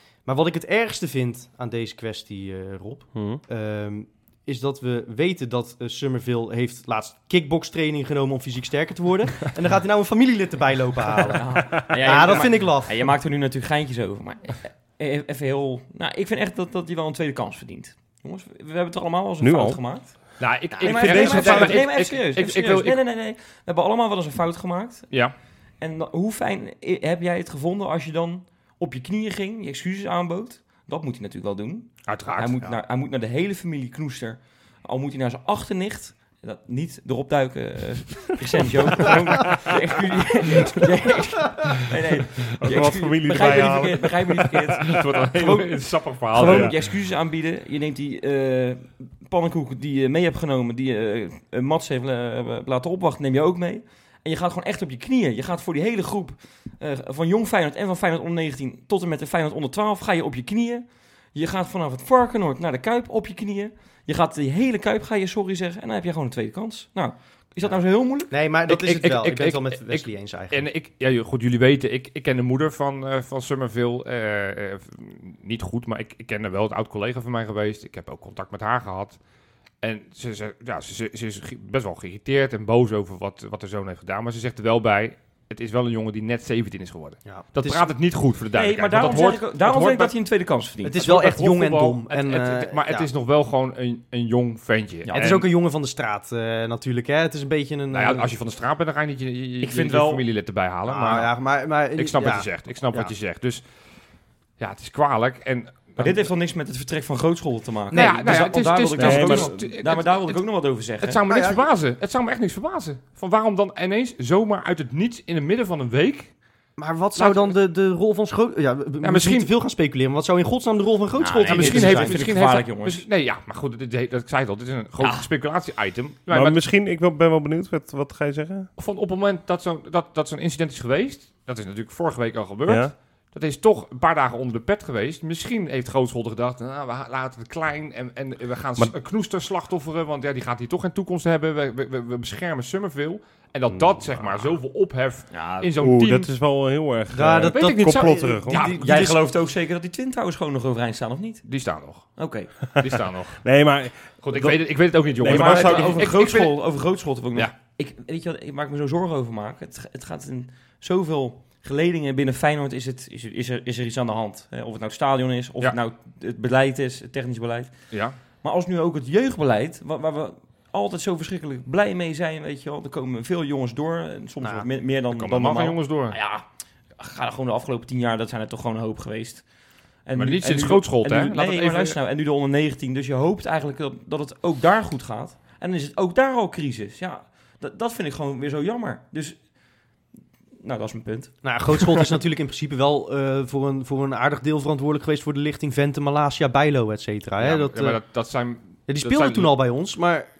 Maar wat ik het ergste vind aan deze kwestie, eh, Rob, hm. ehm, is dat we weten dat eh, Summerville heeft laatst kickbokstraining genomen om fysiek sterker te worden. en dan gaat hij nou een familielid erbij lopen halen. Ja, ja, Ja, ja, dat maar- vind ik laf. Ja, je maakt er nu natuurlijk geintjes over, maar eh, eh, even heel... Nou, ik vind echt dat, dat hij wel een tweede kans verdient. Jongens, we we hebben toch allemaal wel eens een Nu fout al? gemaakt? Nou, ik, Nee, ik maar vind even- deze nee, maar even- fout- Nee, maar even ik- serieus. ik- even ik- ik serieus. wil- Nee, nee, nee, nee. We hebben allemaal wel eens een fout gemaakt. Ja, En dan- hoe fijn i- heb jij het gevonden als je dan op je knieën ging, je excuses aanbood? Dat moet hij natuurlijk wel doen. Hij uiteraard. moet, naar, hij moet naar de hele familie Knoester. Al moet hij naar zijn achternicht. Dat, niet erop duiken, eh recent Joop. Gewoon je excuses- je ex- Nee, nee. je Ook wel wat excuses- familie begrijp, me niet erbij halen. verkeerd, begrijp me niet verkeerd. Het wordt een heel Gewoon- een sappig verhaal. Gewoon Ah, ja. je excuses aanbieden. Je neemt die eh, pannenkoek die je mee hebt genomen, die je eh, Mats heeft eh, laten opwachten, neem je ook mee. En je gaat gewoon echt op je knieën. Je gaat voor die hele groep eh, van Jong Feyenoord en van Feyenoord onder 19 tot en met de Feyenoord onder 12 ga je op je knieën. Je gaat vanaf het Varkenoord naar de Kuip op je knieën. Je gaat die hele Kuip ga je sorry zeggen en dan heb je gewoon een tweede kans. Nou, is dat nou zo heel moeilijk? Nee, maar dat Ik- is ik- het wel. ik- Ik, ben ik- het wel ik- met Wesley eens eigenlijk. En ik, ja, joh, goed, jullie weten, ik, ik ken de moeder van, eh, van Summerville. eh, eh, v- niet goed, maar ik, ik ken haar wel, een oud collega van mij geweest. Ik heb ook contact met haar gehad. En ze, ze, ja, ze, ze, ze is ge- best wel geïrriteerd en boos over wat, wat haar zoon heeft gedaan. Maar ze zegt er wel bij, het is wel een jongen die net 17 is geworden. Ja. Dat het is, praat het niet goed voor de Nee, maar duidelijkheid. want daarom, dat zeg hoort- ik, ook- daarom hoort vind ik bij- dat hij een tweede kans verdient. het is wel hoort echt bij jong en profvoetbal. dom. Het- En, het- het- eh, maar het ja. is nog wel gewoon een, een jong ventje. Ja, het is En, ook een jongen van de straat eh, natuurlijk. Hè? Het is een beetje een... nou ja, eh, als je van de straat bent, dan ga je niet je, je, je- Ik vind je wel- familielid erbij halen. ah, maar ja, maar, maar, ik snap ja. wat je zegt. Ik snap Ja. wat je zegt. Dus ja, het is kwalijk. En, Maar dit heeft dan niks met het vertrek van grootschool te maken. Nee, Dus nou dat- ja, want het is- daar het wil ik is- dan het ook is- nog- het- daar- maar daar wil ik het- ook nog wat over zeggen. Het zou me Nou niks ja, verbazen. Het zou me echt niks verbazen. Van waarom dan ineens zomaar uit het niets in het midden van een week? Maar wat zou dan de, de rol van Schroot... Ja, misschien... misschien- misschien Nou, te veel gaan speculeren. Maar wat zou in godsnaam de rol van Grootschool nee, zijn? dit misschien is- heeft dit het is misschien heeft gevaarlijk, dat- jongens. dus- nee, ja, maar goed, dit, dit- dat ik zei het al. Dit is een groot Ja. speculatie-item. Nee, Maar, maar misschien, ik ben, ben wel benieuwd, wat, wat ga je zeggen? van op het moment dat zo'n dat, dat zo'n incident is geweest, dat is natuurlijk vorige week al gebeurd. Ja. Dat is toch een paar dagen onder de pet geweest. Misschien heeft Grootscholder gedacht, nou, we ha- laten het klein en, en we gaan Maar- s- een knoester slachtofferen, want ja, die gaat hier toch geen toekomst hebben. We, we- we, we beschermen Summerville. En dat dat, zeg maar, zoveel ophef Ja, in zo'n Oeh, team... dat is wel heel erg Ja, eh, dat- weet dat ik niet. Zou- complotterig. hoor. Ja, Die- die Jij dis- gelooft ook zeker dat die Twin Towers gewoon nog overeind staan, of niet? Die staan nog. Oké. Die staan nog. Nee, maar eh, Goed, ik, Dat- weet het, ik weet het ook niet, jongen. Nee, maar maar zou- over, ik- ik grootschool, over grootschool wil ik nog... Ja. Ik, weet je wat, ik maak me zo zorgen over maak. Het, het gaat in zoveel geledingen binnen Feyenoord is, het, is, er- is, er, is er iets aan de hand. Hè, Of het nou het stadion is, of Ja. het nou het beleid is, het technisch beleid. Ja. Maar als nu ook het jeugdbeleid, wa- waar, we altijd zo verschrikkelijk blij mee zijn, weet je wel. Er komen veel jongens door, en soms Nou, wat meer, meer dan, Dan dan komen er normaal. maar jongens door. Nou ja, ga er gewoon de afgelopen tien jaar, dat zijn er toch gewoon een hoop geweest. En Maar nu- niet en sinds nu- Grootschool, en hè? nu- Laat Nee, het maar even- luister nou, en nu de onder 19, dus je hoopt eigenlijk dat, dat het ook daar goed gaat. En dan is het ook daar al crisis. Ja, dat, dat vind ik gewoon weer zo jammer. Dus, nou, dat is mijn punt. Nou, ja, Grootschot is natuurlijk in principe wel eh, voor, een, voor een aardig deel verantwoordelijk geweest voor de lichting Vente, Malasia, Bijlo, et cetera. hè. Ja, dat, ja, maar eh, dat, dat zijn... ja, die dat speelden zijn- toen al bij ons, maar